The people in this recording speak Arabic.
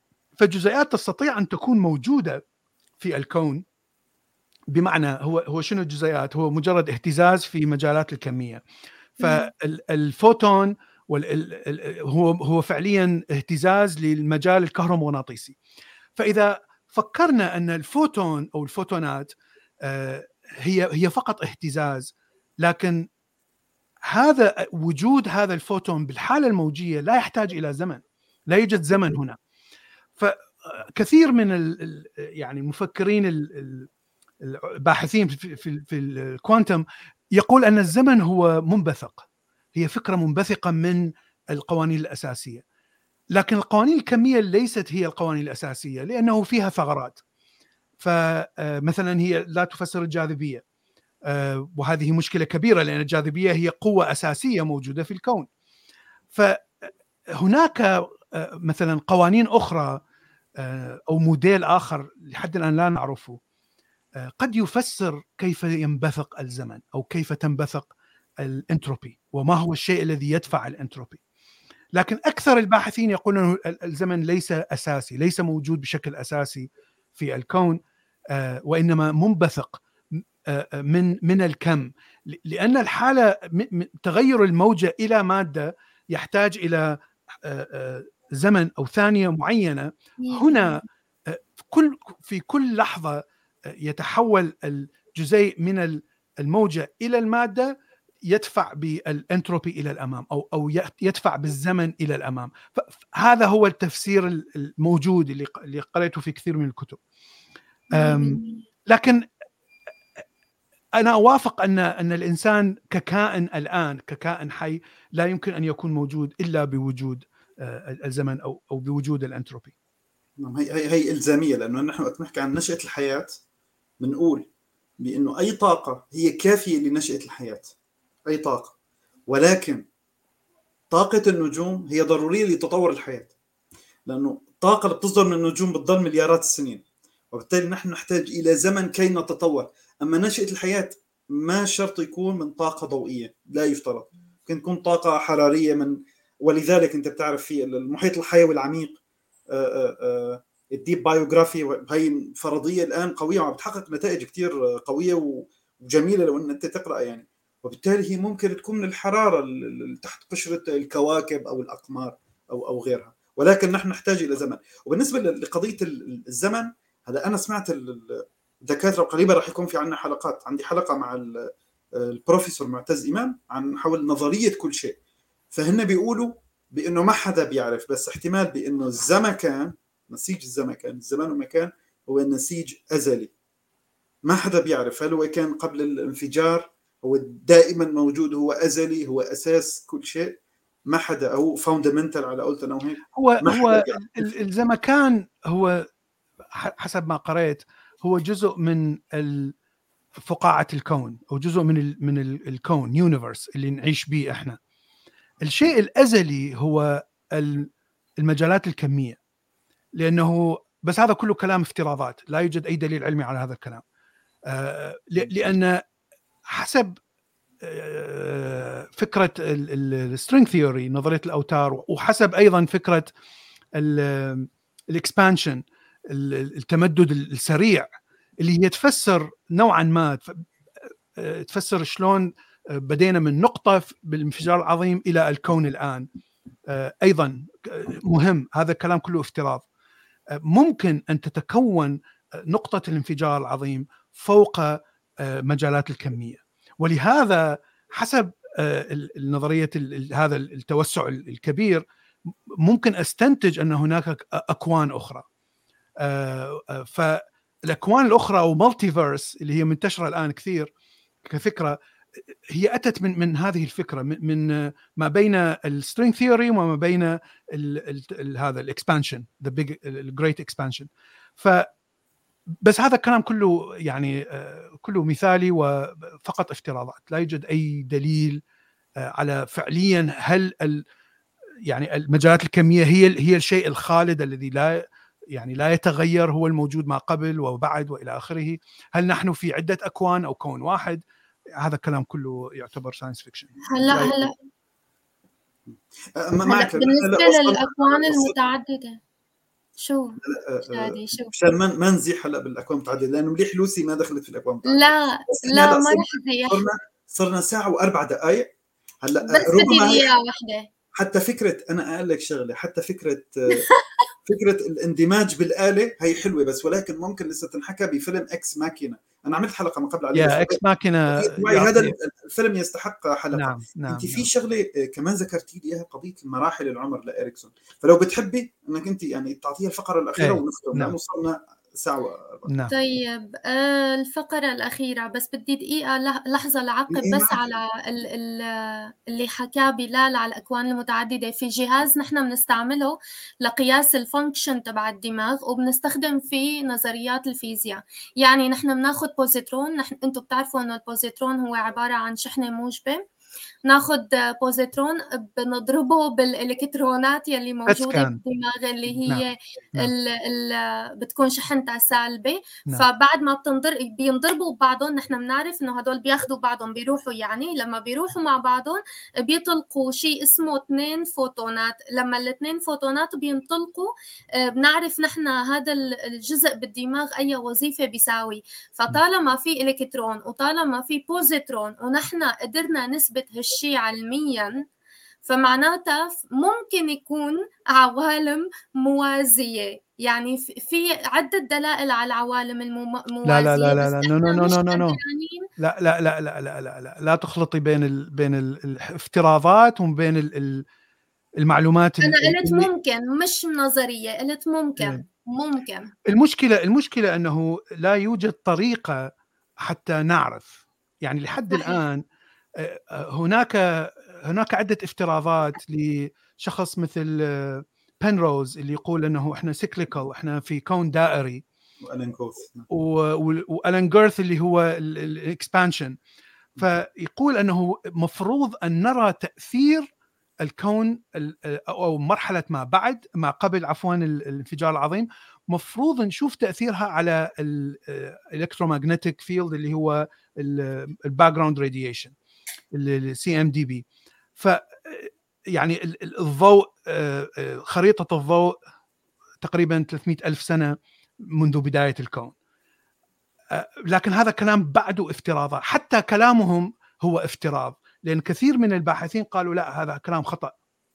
فالجزيئات تستطيع أن تكون موجودة في الكون بمعنى هو هو شنو الجزيئات؟ هو مجرد اهتزاز في مجالات الكمية. فالفوتون هو هو فعليا اهتزاز للمجال الكهرومغناطيسي. فإذا فكرنا أن الفوتون أو الفوتونات آه، هي هي فقط اهتزاز لكن هذا وجود هذا الفوتون بالحالة الموجية لا يحتاج إلى زمن لا يوجد زمن هنا. فكثير من ال يعني المفكرين الباحثين في, في الكوانتم يقول أن الزمن هو منبثق. هي فكرة منبثقة من القوانين الأساسية. لكن القوانين الكمية ليست هي القوانين الأساسية لأنه فيها ثغرات. فمثلا هي لا تفسر الجاذبية. وهذه مشكلة كبيرة لأن الجاذبية هي قوة أساسية موجودة في الكون. فهناك مثلا قوانين أخرى أو موديل آخر لحد الآن لا نعرفه. قد يفسر كيف ينبثق الزمن أو كيف تنبثق الانتروبي وما هو الشيء الذي يدفع الانتروبي. لكن أكثر الباحثين يقولون الزمن ليس أساسي ليس موجود بشكل أساسي في الكون وإنما منبثق من من الكم. لأن الحالة تغير الموجة إلى مادة يحتاج إلى زمن أو ثانية معينة. هنا كل في كل لحظة يتحول الجزيء من الموجة إلى المادة يدفع بالانتروبي إلى الأمام أو أو يدفع بالزمن إلى الأمام. فهذا هو التفسير الموجود اللي قريته في كثير من الكتب. لكن أنا أوافق ان أن الإنسان ككائن الآن ككائن حي لا يمكن أن يكون موجود إلا بوجود الزمن أو أو بوجود الانتروبي. نعم هي هي إلزامية لأنه نحن وقت نحكي عن نشأة الحياة بنقول بأنه أي طاقة هي كافية لنشأة الحياة أي طاقة. ولكن طاقة النجوم هي ضرورية لتطور الحياة لأنه الطاقة اللي بتصدر من النجوم بتضل مليارات السنين وبالتالي نحن نحتاج إلى زمن كي نتطور. أما نشأة الحياة ما شرط يكون من طاقة ضوئية لا يفترض. ممكن تكون طاقة حرارية من ولذلك أنت بتعرف في المحيط الحيوي العميق الديب بايوغرافي هي فرضية الآن قوية وعم بتحقق نتائج كثير قوية وجميلة لو إن أنت تقرا يعني. وبالتالي هي ممكن تكون من الحراره تحت قشرة الكواكب أو الأقمار أو أو غيرها. ولكن نحن نحتاج إلى زمن. وبالنسبة لقضية الزمن هلا أنا سمعت الدكاترة قريبا راح يكون في عندنا حلقات. عندي حلقة مع البروفيسور معتز إمام عن حول نظرية كل شيء. فهن بيقولوا بأنه ما حدا بيعرف بس احتمال بأنه الزمكان نسيج الزمكان. الزمان والمكان هو نسيج أزلي. ما حدا بيعرف هل هو كان قبل الانفجار هو دائما موجود هو أزلي هو أساس كل شيء. ما حدا أو فاوندمنتال على قولت أنا وهيك هو هو الزمكان هو حسب ما قرأت هو جزء من فقاعة الكون أو جزء من ال من الكون يونيفرس اللي نعيش به إحنا. الشيء الأزلي هو المجالات الكمية. لأنه بس هذا كله كلام افتراضات. لا يوجد أي دليل علمي على هذا الكلام. لأن حسب فكرة السترينج ثيوري نظرية الأوتار وحسب أيضا فكرة الاكسبانشن التمدد السريع اللي هي تفسر نوعا ما تفسر شلون بدينا من نقطة بالانفجار العظيم إلى الكون الآن. أيضا مهم. هذا الكلام كله افتراض. ممكن أن تتكون نقطة الانفجار العظيم فوق مجالات الكمية. ولهذا حسب نظريه هذا التوسع الكبير ممكن أستنتج أن هناك أكوان أخرى. فالأكوان الأخرى أو مالتي فيرس اللي هي منتشرة الآن كثير كفكره هي أتت من من هذه الفكرة من ما بين السترينج ثيوري وما بين ال ال هذا الاكسبانشن ذا بيج الجريت اكسبانشن ف بس هذا الكلام كله يعني كله مثالي وفقط افتراضات. لا يوجد أي دليل على فعليا هل ال يعني المجالات الكمية هي هي الشيء الخالد الذي لا يعني لا يتغير هو الموجود ما قبل وبعد وإلى آخره. هل نحن في عدة أكوان أو كون واحد؟ هذا الكلام كله يعتبر ساينس فيكشن هلا هلا. معك بالنسبة للأكوان المتعددة شو؟ شادي شو مشان ما ما نزيح هلا بالأكوان المتعددة لأنه مليح لوسي ما دخلت في الأكوان المتعددة. لا لا ما رح ازيح صرنا صرنا ساعة وأربع دقائق هلا بس بدي إياها وحده حتى فكره أنا أقول لك شغلة حتى فكرة فكرة الاندماج بالآلة هي حلوة بس ولكن ممكن لسه تنحكى بفيلم إكس ماكينه أنا عملت حلقة من قبل عليه يا إكس ماكينه هذا الفيلم يستحق حلقة. نعم نعم انت في نعم. شغلة كمان ذكرتي لي إياها قضية مراحل العمر لاريكسون فلو بتحبي إنك أنت يعني تعطيها الفقرة الأخيرة إيه ونختم نعم. لأنه ساعة نعم. طيب آه، الفقرة الأخيرة بس بدي دقيقة لح- لحظة لعقب إيه بس. على ال- ال- اللي حكاه بلال على الأكوان المتعددة. في جهاز نحن بنستعمله لقياس الفانكشن تبع الدماغ وبنستخدم فيه نظريات الفيزياء. يعني نحن بناخد بوزيترون نحن أنتم بتعرفوا إنه البوزيترون هو عبارة عن شحنة موجبة. ناخد بوزيترون بنضربه بالإلكترونات يلي موجودة. بالدماغ اللي نعم، هي نعم. ال ال بتكون شحنتها سالبة نعم. فبعد ما بتنضر بينضربوا ببعضهم نحن بنعرف إنه هدول بياخذوا بعضهم بيروحوا يعني لما بيروحوا مع بعضهم بيطلقوا شيء اسمه اثنين فوتونات لما الاثنين فوتونات بينطلقوا آه، بنعرف نحن هذا ال- الجزء بالدماغ أي وظيفة بيساوي فطالما في إلكترون وطالما في بوزيترون ونحن قدرنا نثبت هالشيء علميا فمعناتها ممكن يكون عوالم موازية. يعني في- عدة دلائل على العوالم الموازية لا لا لا لا لا إحنا نو نو نو مش نو نو نو قدرانين لا لا لا لا لا لا لا لا تخلطي بين ال بين ال الافتراضات وبين ال ال المعلومات أنا ال- قلت ممكن مش نظرية قلت ممكن إيه. ممكن. المشكلة المشكلة أنه لا يوجد طريقة حتى نعرف. يعني لحد صحيح. الآن هناك هناك عدة افتراضات لشخص مثل آه، بنروز اللي يقول إنه إحنا سيكليكال إحنا في كون دائري. والين كوث و- و- وألان جيرث اللي هو الاكسبانشن فيقول إنه مفروض أن نرى تأثير الكون ال- أو مرحلة ما بعد ما قبل عفوا ال- الانفجار العظيم. مفروض نشوف تأثيرها على الالكترومagnetic فيلد اللي هو الباك جراوند راديشن السي ام دي بي ف يعني ال- ال- الضوء آه، آه، خريطة الضوء تقريبا 300 ألف سنة منذ بداية الكون. آه، لكن هذا كلام بعده افتراضات حتى كلامهم هو افتراض. لأن كثير من الباحثين قالوا لا هذا كلام خطأ.